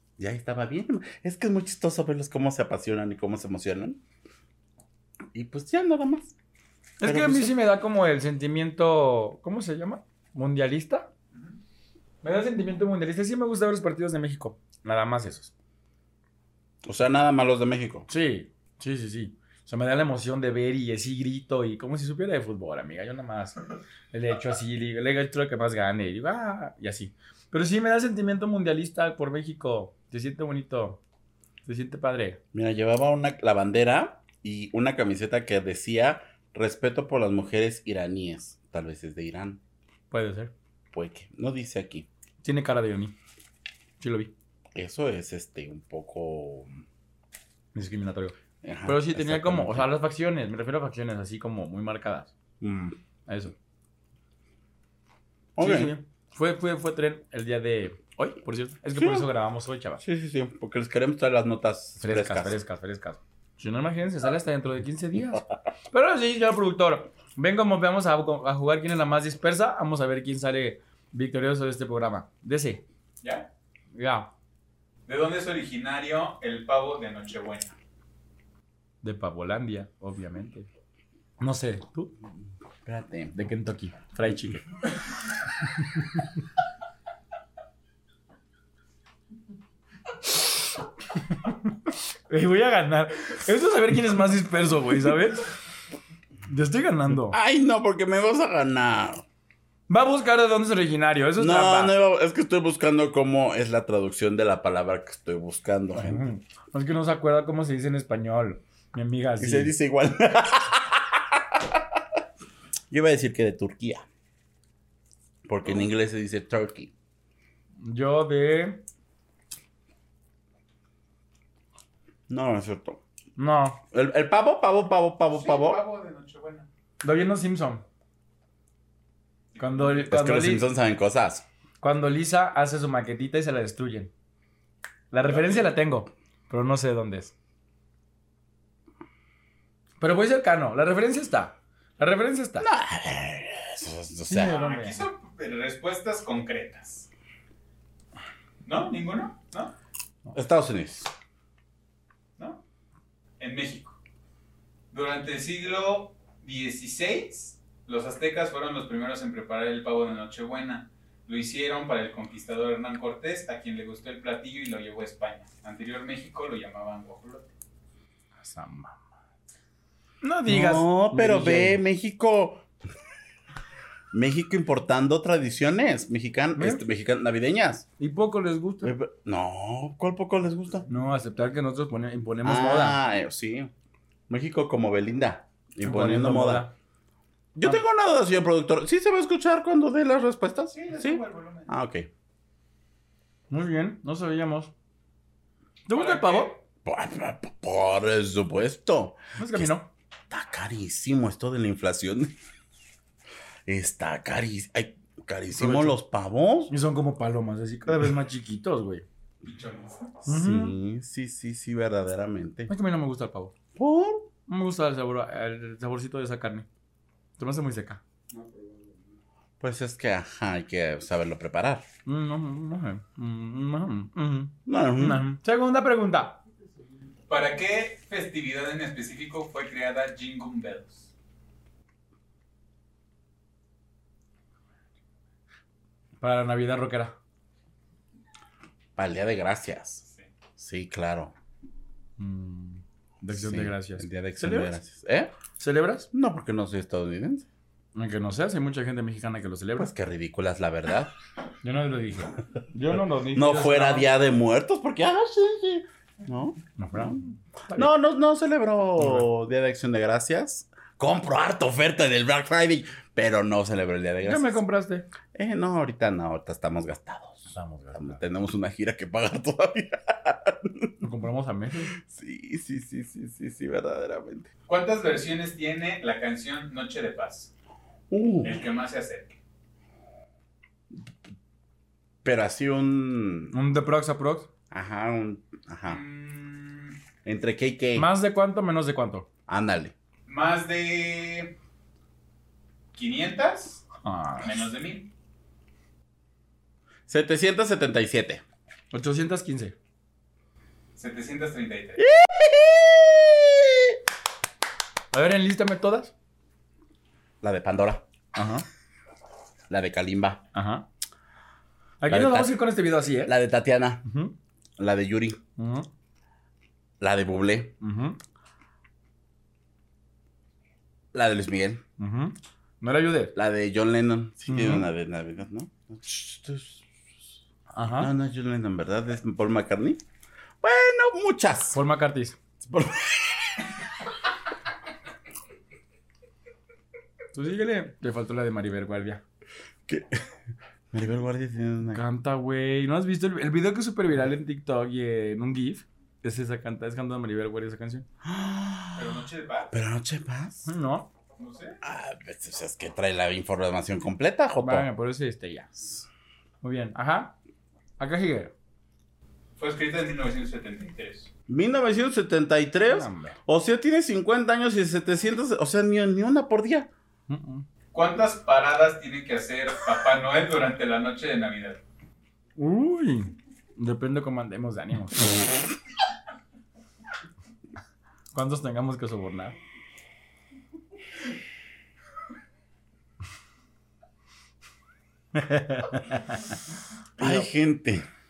Y ahí estaba bien. Es que es muy chistoso verlos cómo se apasionan y cómo se emocionan. Y pues ya nada más. es que pero a mí pues- sí me da como el sentimiento, ¿cómo se llama? ¿Mundialista? Me da el sentimiento mundialista. Sí me gusta ver los partidos de México. Nada más esos. O sea, nada malos de México. Sí, sí, sí, sí. O sea, me da la emoción de ver y así grito y como si supiera de fútbol, amiga. Yo nada más le echo así, le le echo lo que más gane y digo, ah, y así. Pero sí me da el sentimiento mundialista por México. Se siente bonito. Se siente padre. Mira, llevaba una, la bandera y una camiseta que decía respeto por las mujeres iraníes. Tal vez es de Irán. Puede ser. Pues que no dice aquí. Tiene cara de Oni. Sí lo vi. Eso es este un poco. Discriminatorio. ajá, Pero sí tenía como, o sea, Ah, exactamente. las facciones, me refiero a facciones así como muy marcadas. Mm. A eso. Sí, Ok. sí, Fue, fue, fue tren el día de hoy, por cierto. Es que por eso grabamos hoy, chaval. Sí, sí, sí, porque les queremos traer las notas Frescas, frescas. frescas, frescas, Si no, imagínense, sale hasta dentro de 15 días. Pero sí, señor productor, ven como vamos a, a jugar quién es la más dispersa. Vamos a ver quién sale victorioso de este programa. Dese, ¿Ya? ya, ¿De dónde es originario el pavo de Nochebuena? de Pavolandia, obviamente. No sé, ¿tú? Espérate. De Kentucky, Fry Chicken. Güey, voy a ganar. Eso es saber quién es más disperso, güey, ¿sabes? Yo estoy ganando. Ay, no, porque me vas a ganar. Va a buscar de dónde es originario. Eso No, es trampa. no, iba- es que estoy buscando cómo es la traducción de la palabra que estoy buscando, gente. Ujú. Mm. Es que no se acuerda cómo se dice en español. Mi amiga, Y sí. se dice igual. Yo iba a decir que de Turquía. Porque Oh. en inglés se dice Turkey. Yo de. No, no es cierto. No. El, el pavo, pavo, pavo, pavo, Sí, pavo. pavo de Nochebuena. Lo vi en Los Simpson. Cuando, Es que cuando, los Li- Simpsons saben cosas. cuando Lisa hace su maquetita y se la destruyen. La referencia la tengo, pero no sé dónde es. Pero voy cercano. La referencia está. La referencia está. O Sí, sea, no, hombre. Aquí son respuestas concretas. ¿No? ¿Ninguno? ¿No? Estados Unidos. ¿No? En México. Durante el siglo XVI, los aztecas fueron los primeros en preparar el pavo de Nochebuena. Lo hicieron para el conquistador Hernán Cortés, a quien le gustó el platillo y lo llevó a España. Anterior México lo llamaban guajolote. Esa mamá. No digas. No, pero Mary ve, Jane. México. México importando tradiciones mexican, ¿Eh? este, mexican- navideñas. Y poco les gusta. No, ¿cuál poco les gusta? No, aceptar que nosotros pone- imponemos moda. Ah, eh, sí. México como Belinda, imponiendo Imponiendo moda. Yo Ah. tengo una duda, señor productor. ¿Sí se va a escuchar cuando dé las respuestas? Sí, le sí. subo el volumen. Ah, ok. Muy bien, no sabíamos. ¿Te gusta ¿Para el pavo? Por, por- por supuesto. No es que a mí no. Está carísimo esto de la inflación. Está carísimo. carísimo los pavos. Y son como palomas, así cada vez más chiquitos, güey. Pichones. Sí, sí, sí, sí, verdaderamente. Es que a mí no me gusta el pavo. ¿Por? No me gusta el, sabor, el saborcito de esa carne. Se me hace muy seca. Pues es que, ajá, hay que saberlo preparar. Mm, no, no sé. Mm, no, mm, No, no. no. Segunda pregunta. ¿Para qué festividad en específico fue creada Jingle Bells? Para la Navidad rockera. Para el Día de Gracias. Sí. Sí, claro. Mm, de acción Sí, de gracias. El Día de Acción de ¿Celebras? Gracias. ¿Eh? ¿Celebras? No, porque no soy estadounidense. Aunque no seas, hay mucha gente mexicana que lo celebra. Pues qué ridículas, la verdad. Yo no lo dije. Yo no lo dije. No fuera Día de Muertos, porque, ah, sí, sí. No. No fuera. No, no, no celebró Día de Acción de Gracias. Compro harta oferta en el Black Friday, pero no celebró el Día de Ya Gracias. me compraste. Eh, no, ahorita no, ahorita estamos gastados. Estamos Estamos- Tenemos una gira que pagar todavía. Lo compramos a meses. Sí, sí, sí, sí, sí, sí, verdaderamente. ¿Cuántas versiones tiene la canción Noche de Paz? Uh, El que más se acerque. pero así un... Un de prox a prox. Ajá, un... Ajá. Mm, Entre KK. Más de cuánto, menos de cuánto. Ándale. más de 500, Ah, menos de 1000. 777. 815. 733. ¡Eh! A ver, enlístame todas. La de Pandora. Ajá. La de Kalimba. Ajá. La Aquí de nos vamos Tati. a ir con este video así, ¿eh? La de Tatiana. Ujú, La de Yuri. ujú, La de Bublé. ujú, La de Luis Miguel. ujú. No le ayude. La de John Lennon. Sí, tiene Ujú. una de Navidad, ¿no? No, Ajá. no es John Lennon, ¿verdad? Es Paul McCartney. Bueno, muchas. Paul McCartney. Tú "Pues síguele. Te faltó la de Maribel Guardia. Maribel Guardia tiene una. Canta, güey. ¿No has visto el, el video que es súper viral en TikTok y en un GIF? Es esa canta, es cantando Maribel Guardia esa canción. Pero Noche de Paz, Pero noche paz. No. no sé. Ah, pues, o sea, es que trae la información completa, Joto. Vale, por eso este ya. Muy bien. Ajá. Acá sigue. Fue escrita en 1973. 1973. Hombre. O sea, tiene 50 años y 700. O sea, ni, ni una por día. Mm, ¿Cuántas paradas tiene que hacer Papá Noel durante la noche de Navidad? mm. Uy. Depende cómo andemos de ánimo. ¿Cuántos tengamos que sobornar? Ay, gente.